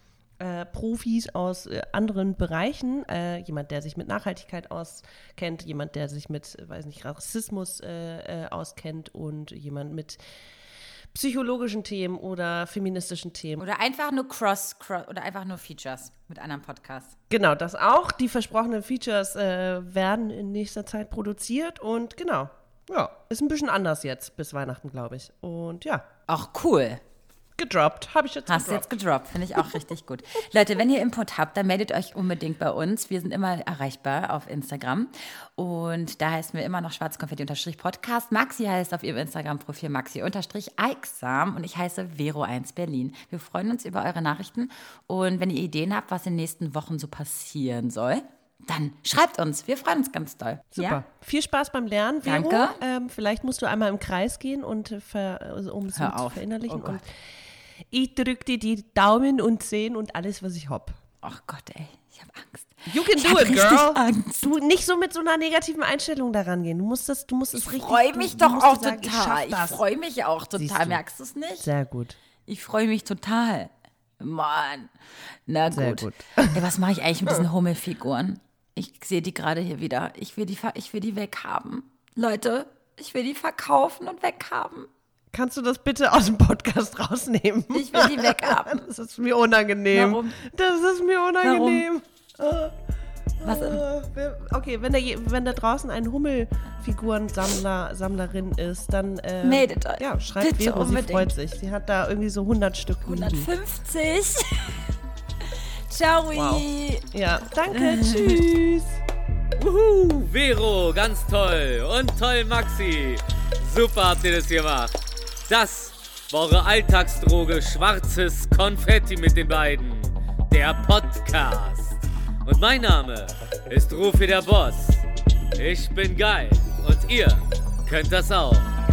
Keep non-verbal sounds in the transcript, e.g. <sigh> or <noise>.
äh, Profis aus äh, anderen Bereichen. Äh, jemand, der sich mit Nachhaltigkeit auskennt, jemand, der sich mit, weiß nicht, Rassismus äh, äh, auskennt und jemand mit psychologischen Themen oder feministischen Themen. Oder einfach nur Cross, Cross oder einfach nur Features mit anderen Podcasts. Genau, das auch. Die versprochenen Features äh, werden in nächster Zeit produziert und genau. Ja, ist ein bisschen anders jetzt bis Weihnachten, glaube ich. Und ja, Auch cool. Gedroppt. Habe ich jetzt Hast du gedroppt. jetzt gedroppt, finde ich auch richtig gut. <laughs> Leute, wenn ihr Input habt, dann meldet euch unbedingt bei uns. Wir sind immer erreichbar auf Instagram. Und da heißen wir immer noch Schwarzkonfetti-Podcast. Maxi heißt auf ihrem Instagram-Profil Maxi-Eiksam und ich heiße Vero1 Berlin. Wir freuen uns über eure Nachrichten. Und wenn ihr Ideen habt, was in den nächsten Wochen so passieren soll, dann schreibt uns. Wir freuen uns ganz doll. Super. Ja? Viel Spaß beim Lernen, Vero. Danke. Ähm, vielleicht musst du einmal im Kreis gehen und ver, also, um es zu verinnerlichen. Oh Gott. Ich drücke dir die Daumen und Zehen und alles, was ich hab. Ach Gott, ey, ich habe Angst. You can Ich do it, girl. Angst. Du nicht so mit so einer negativen Einstellung daran gehen. Du musst das, du musst es Ich richtig. freue du- mich doch auch sagen, total. Ich Ich, freue mich auch total. du. Merkst du es nicht? Sehr gut. Ich freue mich total. Mann. Na gut. gut. Ey, was mache ich eigentlich mit diesen Hummelfiguren? Ich sehe die gerade hier wieder. Ich will die, ich will die weghaben. Leute, ich will die verkaufen und weghaben. Kannst du das bitte aus dem Podcast rausnehmen? Ich will die weghaben. <laughs> Das ist mir unangenehm. Warum? Das ist mir unangenehm. Was, ähm, Äh, Okay, wenn da, wenn da draußen ein Hummelfigurensammler, Sammlerin ist, dann äh, Meldet euch. Ja, schreibt Bitte Vero, sie unbedingt. freut sich. Sie hat da irgendwie so 100 Stück liegen. 150. <laughs> Ciao. Ja, danke, <laughs> tschüss. Wuhu, Vero, ganz toll. Und toll, Maxi. Super habt ihr das gemacht. Das war eure Alltagsdroge Schwarzes Konfetti mit den beiden. Der Podcast. Und mein Name ist Rufi der Boss. Ich bin geil. Und ihr könnt das auch.